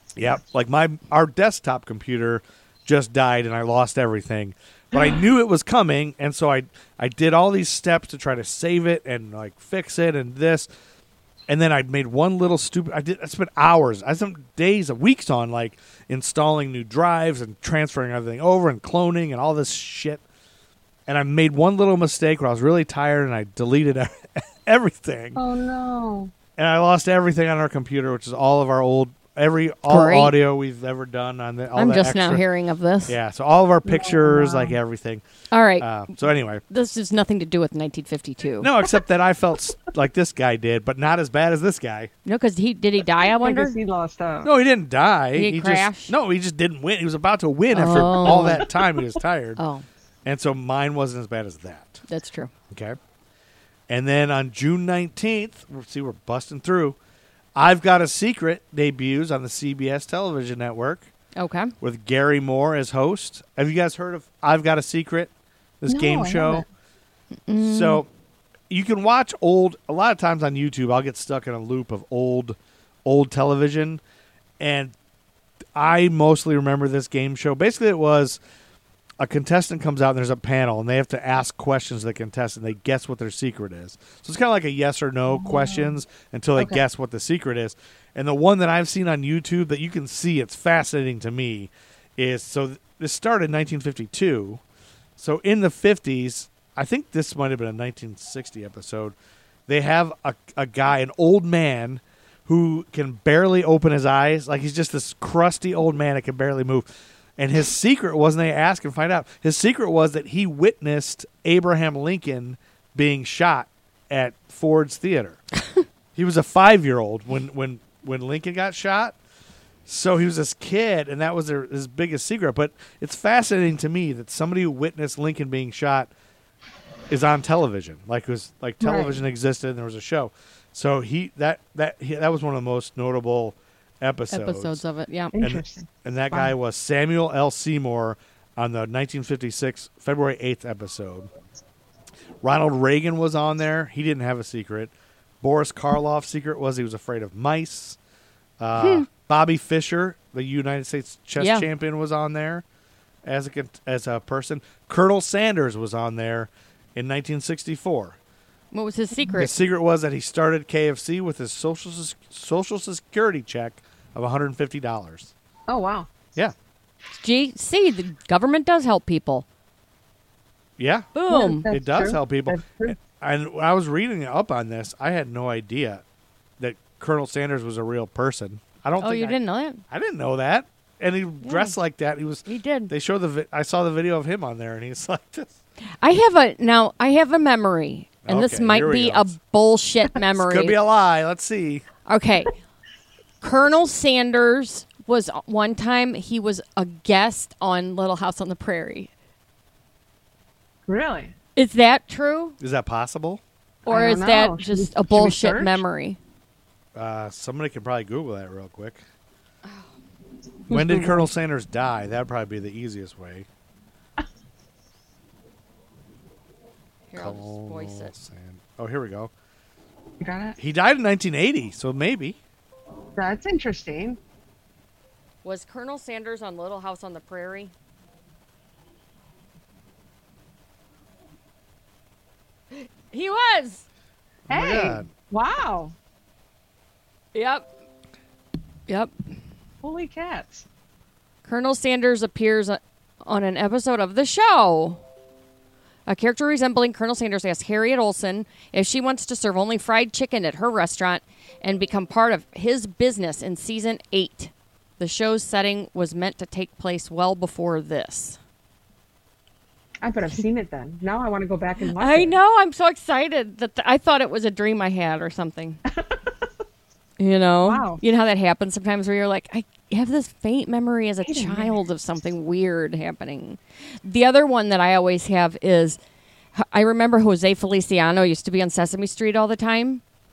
Yep. Like my our desktop computer just died and I lost everything. But I knew it was coming and so I I did all these steps to try to save it and like fix it and this. And then I made one little stupid I did I spent hours, I spent days, weeks on like installing new drives and transferring everything over and cloning and all this shit. And I made one little mistake where I was really tired and I deleted everything Oh no. and I lost everything on our computer, which is all of our old every all Great. audio we've ever done on the. All I'm that just extra, now hearing of this. Yeah, so all of our pictures, like everything. All right. Uh, so anyway, this has nothing to do with 1952. no, except that I felt s- like this guy did, but not as bad as this guy. No, because he did he die? I wonder. guess he lost out. No, he didn't die. He just- crashed? no, he just didn't win. He was about to win after Oh. all that time. He was tired, Oh, and so mine wasn't as bad as that. that's true. Okay. And then on June 19th, we'll see, we're busting through. I've Got a Secret debuts on the CBS television network. Okay. with Gary Moore as host. Have you guys heard of I've Got a Secret? This No, game I show. So you can watch old a lot of times on YouTube I'll get stuck in a loop of old old television and I mostly remember this game show. Basically it was a contestant comes out and there's a panel and they have to ask questions to the contestant. They guess what their secret is. So it's kind of like a yes or no questions until they guess what the secret is. And the one that I've seen on YouTube that you can see, it's fascinating to me, is so th- this started in 1952. So in the 50s, I think this might have been a 1960 episode. They have a, a guy, an old man, who can barely open his eyes. Like he's just this crusty old man that can barely move. And his secret was, and they ask and find out, his secret was that he witnessed Abraham Lincoln being shot at Ford's Theater. he was a five year old when, when, when Lincoln got shot. So he was this kid, and that was their, his biggest secret. But it's fascinating to me that somebody who witnessed Lincoln being shot is on television. Like it was like television existed, and there was a show. So he that that he, that was one of the most notable episodes. Episodes of it. Yeah. Interesting. And that guy was Samuel L. Seymour on the 1956 February 8th episode. Ronald Reagan was on there. He didn't have a secret. Boris Karloff's secret was he was afraid of mice. Uh, Bobby Fischer, the United States chess Yeah. champion, was on there as a con- as a person. Colonel Sanders was on there in 1964. What was his The secret? secret was that he started KFC with his social sec- social security check of 150 dollars. Oh wow. Yeah, Gee, see, the government does help people. yeah. Boom. Yeah, it does true. help people. That's true. And when I was reading up on this, I had no idea that Colonel Sanders was a real person. I don't. Oh, think you I, didn't know that? I didn't know that. And he dressed like that. He was. He did. They showed the. Vi- I saw the video of him on there, and he's like this. I have a now. I have a memory, and this Okay, might here we be go. a bullshit memory. Could be a lie. Let's see. Okay. Colonel Sanders was uh, one time he was a guest on Little House on the Prairie. Really? Is that true? Is that possible? Or I is don't know. that Should we- just should a we bullshit search? memory? Uh, somebody could probably Google that real quick. Oh. When did Colonel Sanders die? That'd probably be the easiest way. Here, I'll just voice Colonel it. San- oh, here we go. You got it? He died in 1980, so maybe. That's interesting. Was Colonel Sanders on Little House on the Prairie? He was. Oh my Hey. God. Wow. Yep. Yep. Holy cats. Colonel Sanders appears o- on an episode of the show. A character resembling Colonel Sanders asks Harriet Olson if she wants to serve only fried chicken at her restaurant and become part of his business in season eight. The show's setting was meant to take place well before this. I bet I've seen it then. Now I want to go back and watch I it. know. I'm so excited that th- I thought it was a dream I had or something. you know, Wow. you know how that happens sometimes where you're like, I have this faint memory as a Wait a minute. child of something weird happening. The other one that I always have is h- I remember Jose Feliciano used to be on Sesame Street all the time.